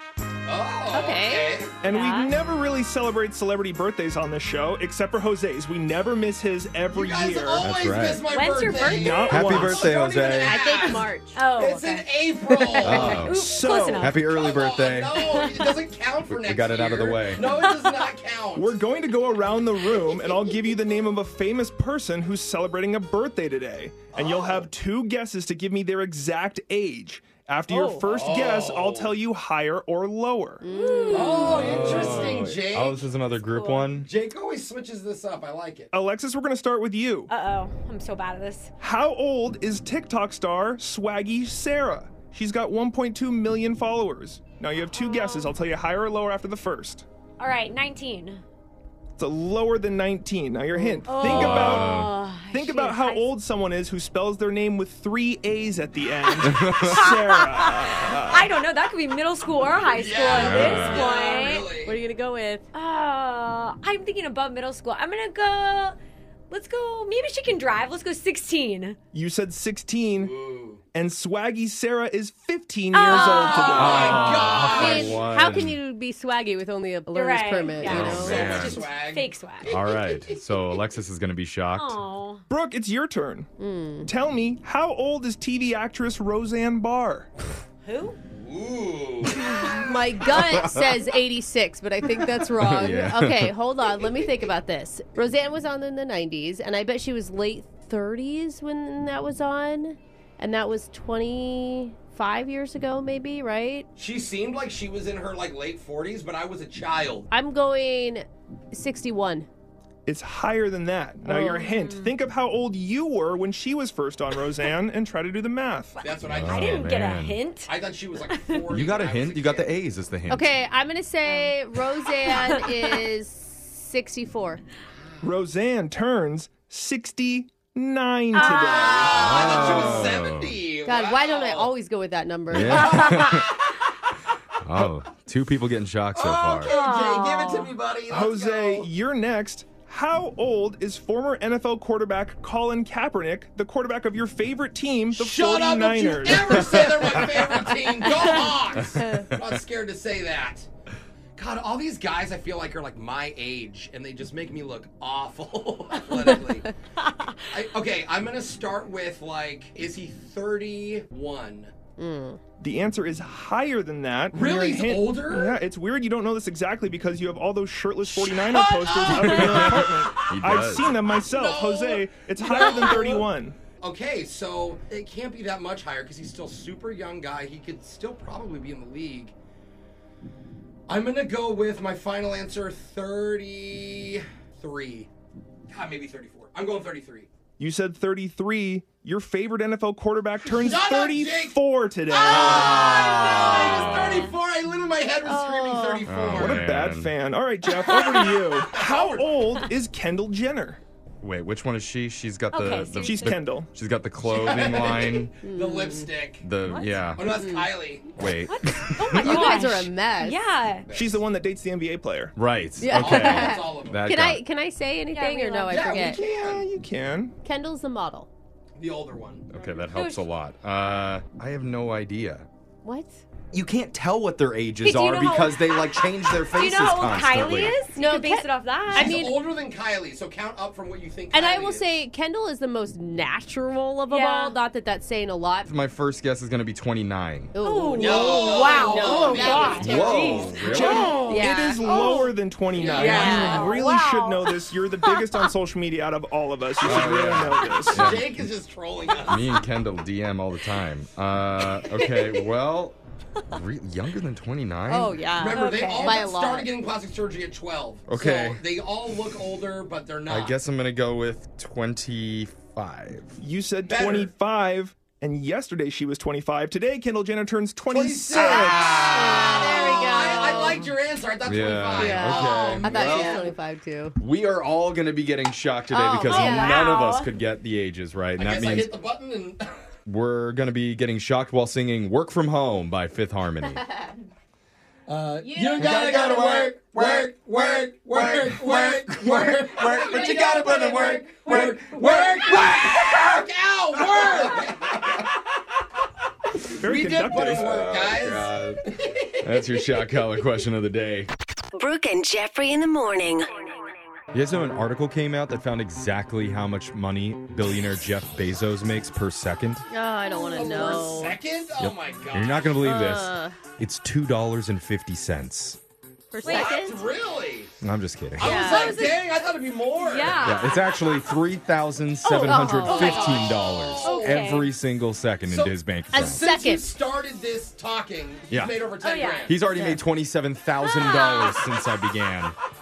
Oh, Okay. okay. And Yeah. we never really celebrate celebrity birthdays on this show, except for Jose's. We never miss his every You guys year. always right. miss my When's birthday. your birthday? Not Happy once. birthday, Don't even Jose. ask. I think March. Oh, It's okay. in April. Oh. Ooh, So- close enough. Happy early birthday. Oh, no, it doesn't count for We- we next got it out of the year. way. No, it does not count. We're going to go around the room, and I'll give you the name of a famous person who's celebrating a birthday today. And you'll have two guesses to give me their exact age. After your first guess, I'll tell you higher or lower. oh, interesting, Jake. Oh, this is another group one. Jake always switches this up. I like it. Alexis, we're going to start with you. Uh oh, I'm so bad at this. How old is TikTok star Swaggy Sarah? She's got 1.2 million followers. Now you have two guesses. I'll tell you higher or lower after the first. All right, 19. It's a lower than 19. Now your hint. Think Uh. about Uh, Think about how old someone is who spells their name with three A's at the end. Sarah. I don't know. That could be middle school or high school at this Yeah, point. really. What are you going to go with? Uh, I'm thinking above middle school. I'm gonna go. Let's go. Maybe she can drive. Let's go 16. You said 16, Ooh. and swaggy Sarah is 15 years old My God. I mean, One. Oh how can you be swaggy with only a Oh, You're learner's right. permit? Yeah. You Oh, know? man. So much swag. Fake swag. All right. So Alexis is going to be shocked. Oh, today. Brooke, it's your turn. Hmm. Tell me, how old is TV actress Roseanne Barr? who? Ooh. My gut says 86, but I think that's wrong. Yeah. Okay, hold on. Let me think about this. Roseanne was on in the 90s, and I bet she was late 30s when that was on, and that was 25 years ago, maybe, right? She seemed like she was in her like late 40s, but I was a child. I'm going 61. It's higher than that. Now, Oh. your hint think of how old you were when she was first on Roseanne and try to do the math. That's what I I thought. didn't get a man. hint. I thought she was like 40. You got a when I was hint. You got kid. the A's as the hint. Okay, I'm gonna say Oh. Roseanne is 64. Roseanne turns 69 today. I thought Oh. she was 70. God, why don't I Wow. always go with that number? Yeah. oh, two people getting shocked so far. Okay, Jay, give it to me, buddy. Let's Jose, go. you're next. How old is former NFL quarterback Colin Kaepernick, the quarterback of your favorite team, the Shut up! Don't you 49ers? ever say they're my favorite team. Go Hawks! I'm not scared to say that. God, all these guys I feel like are like my age, and they just make me look awful athletically. I, okay, I'm gonna start with like, is he 31? Mm. The answer is higher than that. Really? Your He's older? Yeah, it's weird you don't know this exactly because you have all those shirtless 49er Shut posters up! up in your apartment. He I've does. seen them myself. No. Jose, it's higher than 31. Okay, so it can't be that much higher because he's still super young guy. He could still probably be in the league. I'm gonna go with my final answer, 33. God, maybe 34. I'm going 33. You said 33. Your favorite NFL quarterback turns Shut up, Jake. 34 today. Ah, I know, it was 34. I literally my head was screaming 34. Oh, What a man. bad fan. All right, Jeff, over to you. How old is Kendall Jenner? Wait, which one is she? She's got the. Okay, the seriously. She's the- Kendall. She's got the clothing line. the lipstick. The yeah. oh no, that's Kylie. Wait. Oh my You guys gosh. are a mess. Yeah. She's the one that dates the NBA player. Right. Yeah. Oh, Okay. that's all of them. That Can guy. I can I say anything we or no? love I you. yeah, forget. we Yeah, can. you can. Kendall's the model. The older one. Okay, that helps a lot. Uh, I have no idea. What? You can't tell what their Hey, ages do you are know how- because they like change their faces Do you know how old constantly. Kylie is? You No, could base Ke- it off that. She's I mean- older than Kylie, so count up from what you think. And I Kylie will is. say Kendall is the most natural of them Yeah. all. Not that that's saying a lot. My first guess is going to be 29. Ooh. oh, No, wow. no, oh, that God. was Whoa. Really? Yeah. It is lower than 29. Yeah. You really Wow. should know this. You're the biggest on social media out of all of us. You should really Oh, yeah. know this. Jake is just trolling us. Me and Kendall DM all the time. Uh, okay, well, re- younger than 29? Oh yeah. Remember, they Okay. all By a got lot. started getting plastic surgery at 12. Okay. So they all look older, but they're not. I guess I'm going to go with 25. You said Better. 25, and yesterday she was 25. Today, Kendall Jenner turns 26. Ah! there we go. Oh, I, I liked your answer. I thought Yeah, 25. Yeah. okay. Oh, I thought she was man. 25 too. We are all going to be getting shocked today Oh, because oh, none of wow. us could get the ages right. And I that guess I means hit the button and. we're going to be getting shocked while singing Work From Home by Fifth Harmony. Uh, You gotta go to work, work, work, work, work, work, work, but you gotta put in work, work, work, work, work, ow, work! Very We did put in conductive. work, guys. Uh, that's your shock collar question of the day. Brooke and Jeffrey in the morning. You guys know an article came out that found exactly how much money billionaire Jeff Bezos makes per second? Oh, I don't want to For know. second? Oh my god. You're not going to believe Uh. this. It's $2.50. For Wait. second? Really? I'm just kidding. I Yeah, Yeah. was like, dang, I thought it'd be more. Yeah. it's actually $3,715 Okay. every single second So- into his bank A account. Since second. you Oh, started this talking, Yeah. you've made over 10 yeah. grand. He's already made $27,000 since I began.